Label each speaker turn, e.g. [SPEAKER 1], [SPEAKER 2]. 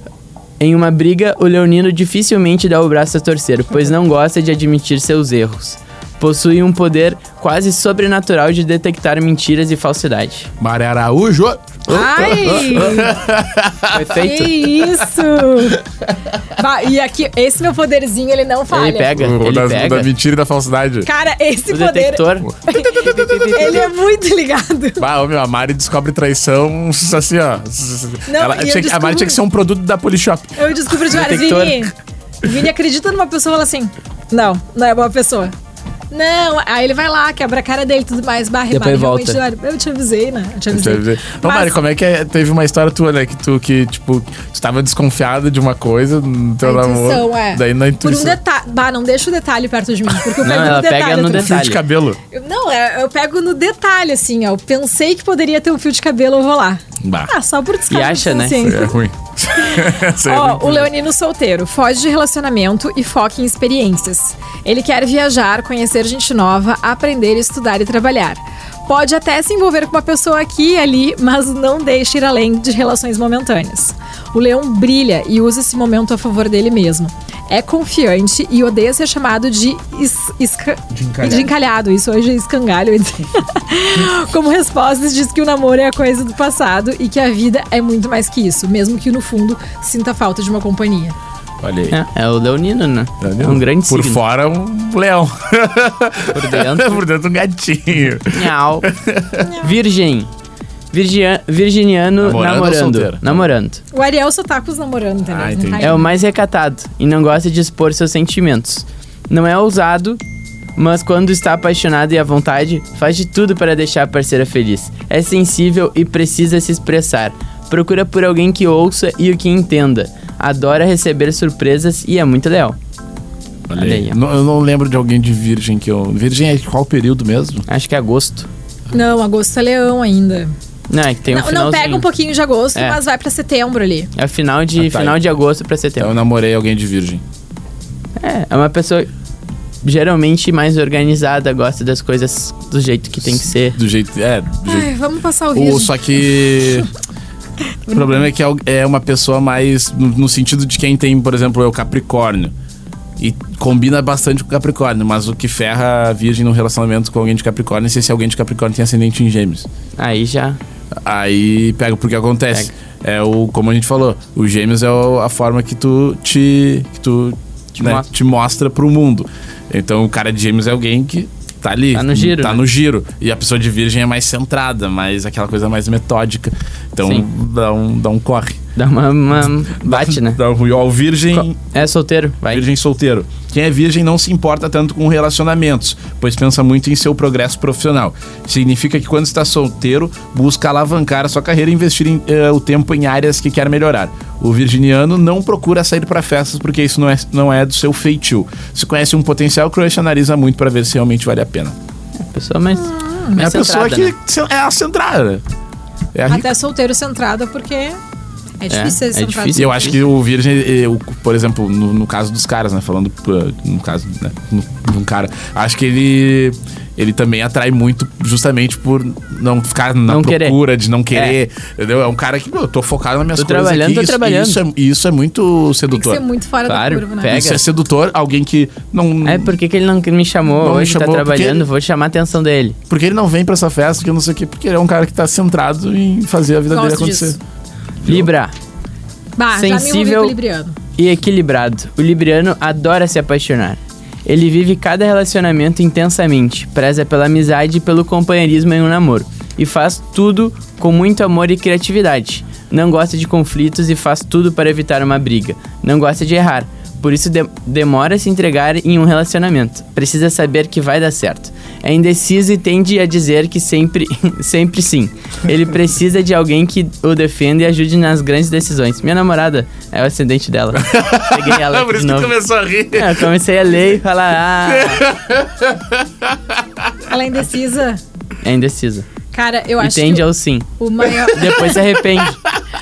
[SPEAKER 1] Em uma briga, o Leonino dificilmente dá o braço a torcer, pois não gosta de admitir seus erros. Possui um poder quase sobrenatural de detectar mentiras e falsidade.
[SPEAKER 2] Maria Araújo.
[SPEAKER 3] Ai,
[SPEAKER 1] Foi
[SPEAKER 3] que
[SPEAKER 1] feito?
[SPEAKER 3] isso! Bah, e aqui, esse meu poderzinho, ele não falha.
[SPEAKER 1] Ele pega,
[SPEAKER 2] O
[SPEAKER 1] ele
[SPEAKER 2] da, o da
[SPEAKER 1] pega.
[SPEAKER 2] mentira e da falsidade.
[SPEAKER 3] Cara, esse
[SPEAKER 1] O
[SPEAKER 3] poder,
[SPEAKER 1] detector.
[SPEAKER 3] ele é muito ligado.
[SPEAKER 2] Bah, homem, a Mari descobre traição assim, ó.
[SPEAKER 3] Não,
[SPEAKER 2] Ela
[SPEAKER 3] e eu
[SPEAKER 2] tinha que- A Mari
[SPEAKER 3] descubro-
[SPEAKER 2] tinha que ser um produto da Polishop.
[SPEAKER 3] Eu descubro de várias.
[SPEAKER 1] Detector.
[SPEAKER 3] Vini, Vini acredita numa pessoa e fala assim, não, não é boa pessoa. Não, aí ele vai lá, quebra a cara dele e tudo mais, barre,
[SPEAKER 1] Depois
[SPEAKER 3] barre, realmente,
[SPEAKER 1] volta.
[SPEAKER 3] olha, Eu te avisei, né? Eu te avisei.
[SPEAKER 2] Ô,
[SPEAKER 3] Mas-
[SPEAKER 2] Mari, como é que é? Teve uma história tua, né? Que tu, que, tipo, tu tava desconfiada de uma coisa no teu
[SPEAKER 3] Na
[SPEAKER 2] namoro.
[SPEAKER 3] intuição, é.
[SPEAKER 2] Daí na
[SPEAKER 3] Por um
[SPEAKER 2] intuição.
[SPEAKER 3] detalhe. Bah, não deixa o detalhe perto de mim, porque eu
[SPEAKER 1] Não,
[SPEAKER 3] pego
[SPEAKER 1] ela
[SPEAKER 3] no
[SPEAKER 1] pega
[SPEAKER 3] detalhe.
[SPEAKER 1] no
[SPEAKER 2] Fio
[SPEAKER 3] outro-
[SPEAKER 2] de
[SPEAKER 1] detalhe.
[SPEAKER 2] cabelo.
[SPEAKER 3] Eu- Não, é, eu pego no detalhe, assim, ó. Eu pensei que poderia ter um fio de cabelo, eu vou lá.
[SPEAKER 2] Bah.
[SPEAKER 3] Ah, só por descargo
[SPEAKER 1] E acha,
[SPEAKER 3] de
[SPEAKER 1] né?
[SPEAKER 3] consciência.
[SPEAKER 2] É ruim. Isso aí é
[SPEAKER 3] Ó,
[SPEAKER 2] muito
[SPEAKER 3] o
[SPEAKER 2] ruim.
[SPEAKER 3] Leonino solteiro, foge de relacionamento e foca em experiências. Ele quer viajar, conhecer gente nova, aprender, estudar e trabalhar. Pode até se envolver com uma pessoa aqui e ali, mas não deixe ir além de relações momentâneas. O leão brilha e usa esse momento a favor dele mesmo. É confiante e odeia ser chamado de, es, esca- de, encalhado. Isso hoje é escangalho. eu ia dizer. Como respostas, diz que o namoro é a coisa do passado e que a vida é muito mais que isso, mesmo que no fundo sinta falta de uma companhia.
[SPEAKER 2] Olha aí.
[SPEAKER 1] É, é o Leonino, né? É um grande
[SPEAKER 2] Por
[SPEAKER 1] signo.
[SPEAKER 2] fora, um leão.
[SPEAKER 1] Por dentro.
[SPEAKER 2] Por dentro, um gatinho.
[SPEAKER 1] Miau. Virgem. Virgia- virginiano
[SPEAKER 2] Namorando ou solteiro?
[SPEAKER 1] namorando. Namorando.
[SPEAKER 3] O Ariel só tá com os namorando, entendeu? tá
[SPEAKER 2] Ah, entendi.
[SPEAKER 3] Ai,
[SPEAKER 1] É o mais recatado e não gosta de expor seus sentimentos. Não é ousado, mas quando está apaixonado e à vontade, faz de tudo para deixar a parceira feliz. É sensível e precisa se expressar. Procura por alguém que ouça e o que entenda. Adora receber surpresas e é muito leal. Olha aí.
[SPEAKER 2] Não- eu não lembro de alguém de virgem que eu. Virgem é de qual período mesmo?
[SPEAKER 1] Acho que é agosto.
[SPEAKER 3] Não, agosto é leão ainda.
[SPEAKER 1] Não, é que tem um
[SPEAKER 3] não, não
[SPEAKER 1] finalzinho.
[SPEAKER 3] pega um pouquinho de agosto,
[SPEAKER 1] É.
[SPEAKER 3] mas vai pra setembro ali.
[SPEAKER 1] É final de,
[SPEAKER 2] Ah, tá.
[SPEAKER 1] final de agosto pra
[SPEAKER 2] Eu
[SPEAKER 1] setembro.
[SPEAKER 2] namorei alguém de virgem. Então.
[SPEAKER 1] É, é uma pessoa geralmente mais organizada, gosta das coisas do jeito que tem que ser.
[SPEAKER 2] Do jeito. É, do jeito.
[SPEAKER 3] Ai, vamos
[SPEAKER 1] Ah,
[SPEAKER 3] passar o
[SPEAKER 1] é,
[SPEAKER 2] Ou,
[SPEAKER 3] vídeo.
[SPEAKER 2] só que. O problema é que é al- é uma pessoa mais. No no sentido de quem tem, por exemplo, eu, Capricórnio. E combina bastante com Capricórnio, mas o que ferra a virgem no relacionamento com alguém de Capricórnio é se esse alguém de Capricórnio tem ascendente em gêmeos.
[SPEAKER 1] Aí já
[SPEAKER 2] Aí pega, porque acontece. é o, como a gente falou, o gêmeos é o- a forma que tu te. Que tu,
[SPEAKER 1] Te
[SPEAKER 2] né,
[SPEAKER 1] mostra.
[SPEAKER 2] te mostra pro mundo. Então o cara de gêmeos é alguém que tá ali.
[SPEAKER 1] Tá no giro,
[SPEAKER 2] Tá
[SPEAKER 1] né?
[SPEAKER 2] no giro. E a pessoa de virgem é mais centrada, mais aquela coisa mais metódica. Então
[SPEAKER 1] Sim.
[SPEAKER 2] dá um, dá um corre.
[SPEAKER 1] Dá uma, uma- bate, né?
[SPEAKER 2] Dá um ruim. Ó, o virgem.
[SPEAKER 1] É solteiro, vai.
[SPEAKER 2] Virgem solteiro. Quem é virgem não se importa tanto com relacionamentos, pois pensa muito em seu progresso profissional. Significa que quando está solteiro, busca alavancar a sua carreira e investir em, eh, o tempo em áreas que quer melhorar. O virginiano não procura sair para festas porque isso não é, não é do seu feitio. Se conhece um potencial crush, analisa muito para ver se realmente vale a pena.
[SPEAKER 1] Pessoa mais.
[SPEAKER 2] É a
[SPEAKER 1] Ah, mais
[SPEAKER 2] pessoa
[SPEAKER 1] centrada,
[SPEAKER 2] que
[SPEAKER 1] né?
[SPEAKER 2] se- é a centrada. É a rica.
[SPEAKER 3] Até solteiro centrada, porque é difícil
[SPEAKER 1] é
[SPEAKER 3] ser centrado.
[SPEAKER 1] difícil.
[SPEAKER 2] E eu acho que o virgem, eh, o- por exemplo, no, no caso dos caras, né? Falando uh, no caso, né? no- de um cara. Acho que ele. Ele também atrai muito justamente por não ficar na
[SPEAKER 1] Não querer.
[SPEAKER 2] procura, de não querer. Entendeu? É um cara que, meu, eu tô focado nas minhas
[SPEAKER 1] Tô
[SPEAKER 2] coisas
[SPEAKER 1] trabalhando,
[SPEAKER 2] aqui,
[SPEAKER 1] tô
[SPEAKER 2] isso-
[SPEAKER 1] trabalhando.
[SPEAKER 2] Isso é, isso é muito
[SPEAKER 3] Tem que
[SPEAKER 2] sedutor.
[SPEAKER 3] ser muito fora
[SPEAKER 1] Claro,
[SPEAKER 3] da curva, né?
[SPEAKER 1] pega.
[SPEAKER 2] Isso é sedutor, alguém que não...
[SPEAKER 1] É, por que, que ele não me chamou
[SPEAKER 2] Não me
[SPEAKER 1] hoje?
[SPEAKER 2] chamou
[SPEAKER 1] tá
[SPEAKER 2] porque-
[SPEAKER 1] trabalhando, vou chamar a atenção dele.
[SPEAKER 2] Porque ele não vem pra essa festa, que eu não sei o quê. Porque ele é um cara que tá centrado em fazer a vida dele
[SPEAKER 3] Gosto
[SPEAKER 2] acontecer.
[SPEAKER 3] disso.
[SPEAKER 1] Libra
[SPEAKER 3] Bah, já me envolvi
[SPEAKER 1] Sensível.
[SPEAKER 3] com o Libriano.
[SPEAKER 1] e equilibrado. O libriano adora se apaixonar. Ele vive cada relacionamento intensamente, preza pela amizade e pelo companheirismo em um namoro. E faz tudo com muito amor e criatividade. Não gosta de conflitos e faz tudo para evitar uma briga. Não gosta de errar. Por isso de- demora a se entregar em um relacionamento. Precisa saber que vai dar certo. É indeciso e tende a dizer que sempre, sempre sim. Ele precisa de alguém que o defenda e ajude nas grandes decisões. Minha namorada é o ascendente dela. Peguei ela.
[SPEAKER 2] É por
[SPEAKER 1] aqui
[SPEAKER 2] isso
[SPEAKER 1] de
[SPEAKER 2] que
[SPEAKER 1] novo.
[SPEAKER 2] começou a rir.
[SPEAKER 1] É, Eu comecei a ler e falar, ah,
[SPEAKER 3] Ela é indecisa.
[SPEAKER 1] é indecisa.
[SPEAKER 3] Cara, eu
[SPEAKER 1] E
[SPEAKER 3] acho
[SPEAKER 1] tende
[SPEAKER 3] que
[SPEAKER 1] ao sim.
[SPEAKER 3] o maior...
[SPEAKER 1] Depois se arrepende.